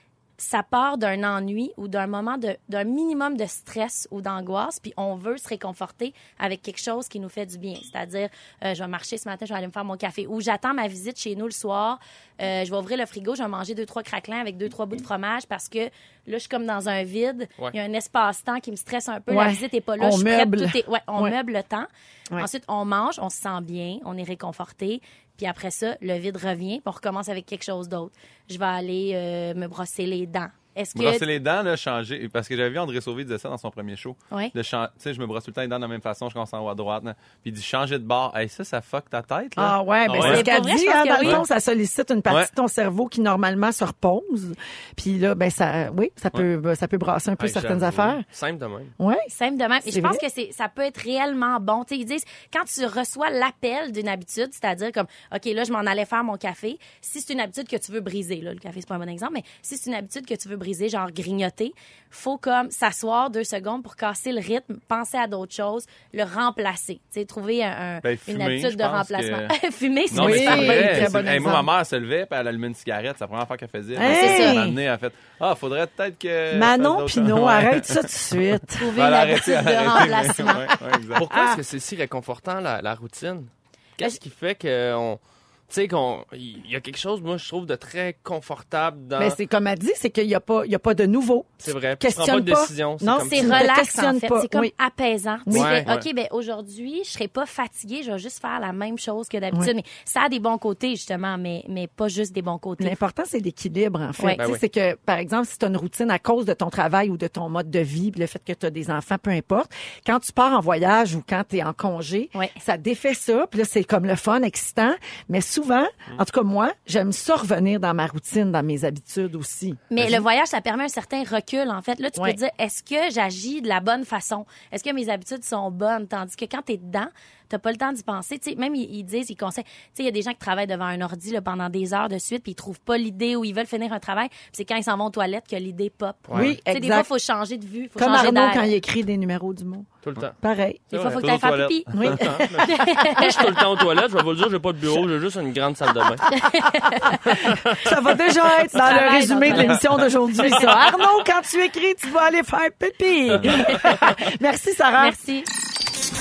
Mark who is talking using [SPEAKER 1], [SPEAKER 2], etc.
[SPEAKER 1] ça part d'un ennui ou d'un moment de d'un minimum de stress ou d'angoisse, puis on veut se réconforter avec quelque chose qui nous fait du bien. C'est-à-dire, euh, je vais marcher ce matin, je vais aller me faire mon café, ou j'attends ma visite chez nous le soir, euh, je vais ouvrir le frigo, je vais manger deux trois craquelins avec deux trois bouts de fromage parce que là je suis comme dans un vide, il y a un espace-temps qui me stresse un peu,
[SPEAKER 2] Ouais.
[SPEAKER 1] la visite est pas là,
[SPEAKER 2] On
[SPEAKER 1] je suis prête,
[SPEAKER 2] meuble.
[SPEAKER 1] tout est- ouais, on
[SPEAKER 2] Ouais.
[SPEAKER 1] meuble le temps.
[SPEAKER 2] Ouais.
[SPEAKER 1] Ensuite, on mange, on se sent bien, on est réconforté. Puis après ça, le vide revient, puis on recommence avec quelque chose d'autre. Je vais aller euh, me brosser les dents. Est-ce que
[SPEAKER 3] Brosser les dents, là, changer. Parce que j'avais vu André Sauvé dire ça dans son premier show.
[SPEAKER 1] Ouais.
[SPEAKER 3] De chan- Tu sais, je me brosse tout le temps les dents de la même façon, je commence en haut à droite. là. Puis il dit changer de bord. Hey, ça, ça fuck ta tête, là.
[SPEAKER 2] Ah ouais, ben
[SPEAKER 3] Ah
[SPEAKER 2] c'est
[SPEAKER 3] ouais?
[SPEAKER 2] ce qu'elle dit, hein, dans le
[SPEAKER 1] oui.
[SPEAKER 2] fond, ça sollicite une partie
[SPEAKER 3] Ouais.
[SPEAKER 2] de ton cerveau qui normalement se repose. Puis là, ben ça, oui, ça peut, ça peut brasser un peu
[SPEAKER 4] Hey,
[SPEAKER 2] certaines affaires.
[SPEAKER 4] Simple de même.
[SPEAKER 2] Ouais.
[SPEAKER 1] Simple de même. Et
[SPEAKER 2] C'est
[SPEAKER 1] je pense
[SPEAKER 2] vrai?
[SPEAKER 1] que c'est, ça peut être réellement bon. Tu sais, ils disent, quand tu reçois l'appel d'une habitude, c'est-à-dire comme, OK, là, je m'en allais faire mon café. Si c'est une habitude que tu veux briser, là, le café, c'est pas un bon exemple, mais si c'est une habitude que tu veux briser, genre grignoter, faut comme s'asseoir deux secondes pour casser le rythme, penser à d'autres choses, le remplacer. Tu sais, trouver un, un-
[SPEAKER 3] Ben,
[SPEAKER 1] une
[SPEAKER 3] fumer,
[SPEAKER 1] habitude de remplacement.
[SPEAKER 3] que-
[SPEAKER 1] Fumer, c'est
[SPEAKER 3] Non, mais
[SPEAKER 2] Oui, très
[SPEAKER 3] C'est-
[SPEAKER 2] bon
[SPEAKER 3] hey, moi, ma mère se levait, puis elle allumait une cigarette. C'est la première fois qu'elle faisait.
[SPEAKER 2] Hey!
[SPEAKER 3] donné, elle a fait Ah, faudrait peut-être que.
[SPEAKER 2] Manon Pinot, arrête ça tout de suite.
[SPEAKER 1] Trouver
[SPEAKER 3] Elle
[SPEAKER 1] une
[SPEAKER 3] a
[SPEAKER 1] habitude
[SPEAKER 3] arrêté,
[SPEAKER 1] de remplacement.
[SPEAKER 3] ouais, ouais, exact.
[SPEAKER 4] Pourquoi
[SPEAKER 1] Ah.
[SPEAKER 4] est-ce que c'est si réconfortant, la, la routine? Qu'est-ce qui fait qu'on... Tu sais, qu'on... Il y a quelque chose, moi, je trouve, de très confortable dans...
[SPEAKER 2] Mais c'est comme elle dit, c'est qu'il n'y a pas, il y a pas de nouveau.
[SPEAKER 4] C'est vrai. Tu prends
[SPEAKER 2] Questionne
[SPEAKER 4] pas de décision.
[SPEAKER 2] Non,
[SPEAKER 1] C'est relax, en fait. C'est comme
[SPEAKER 2] Oui.
[SPEAKER 1] apaisant. Tu
[SPEAKER 4] Ouais,
[SPEAKER 1] fais,
[SPEAKER 4] ouais.
[SPEAKER 1] OK, ben aujourd'hui, je serai pas fatiguée, je vais juste faire la même chose que d'habitude. Mais ça a des bons côtés, justement, mais, mais pas juste des bons côtés.
[SPEAKER 2] L'important, c'est l'équilibre, en fait.
[SPEAKER 1] Ouais.
[SPEAKER 2] Tu sais,
[SPEAKER 4] Ben oui.
[SPEAKER 2] C'est que, par exemple, si tu as une routine à cause de ton travail ou de ton mode de vie, le fait que tu as des enfants, peu importe, quand tu pars en voyage ou quand tu es en congé, ça défait ça, puis là, c'est comme le fun, excitant. Mais souvent, en tout cas, moi, j'aime ça revenir dans ma routine, dans mes habitudes aussi.
[SPEAKER 1] Mais le voyage, ça permet un certain recul, en fait. Là, tu
[SPEAKER 2] Ouais.
[SPEAKER 1] peux te dire, est-ce que j'agis de la bonne façon? Est-ce que mes habitudes sont bonnes? Tandis que quand tu es dedans, t'as pas le temps d'y penser. Tu sais, même, ils, ils disent, ils conseillent. Il y a des gens qui travaillent devant un ordi là, pendant des heures de suite, puis ils trouvent pas l'idée ou ils veulent finir un travail. C'est quand ils s'en vont aux toilettes que l'idée pop.
[SPEAKER 2] Oui,
[SPEAKER 1] sais, des fois,
[SPEAKER 2] exact.
[SPEAKER 1] faut changer de vue, faut
[SPEAKER 2] Comme
[SPEAKER 1] changer
[SPEAKER 2] Arnaud quand il écrit des numéros du mot.
[SPEAKER 4] Tout le temps.
[SPEAKER 2] Pareil.
[SPEAKER 1] Des fois,
[SPEAKER 4] Ouais.
[SPEAKER 1] faut que tu faire
[SPEAKER 3] toilette.
[SPEAKER 1] pipi.
[SPEAKER 2] Oui.
[SPEAKER 4] Je suis tout le temps aux toilettes. Je vais vous le dire, j'ai pas de bureau. J'ai juste une grande salle de bain.
[SPEAKER 2] Ça va déjà être dans le résumé
[SPEAKER 1] dans
[SPEAKER 2] de l'émission d'aujourd'hui, ça. Arnaud, quand tu écris, tu vas aller faire pipi. Merci, Sarah.
[SPEAKER 1] Merci.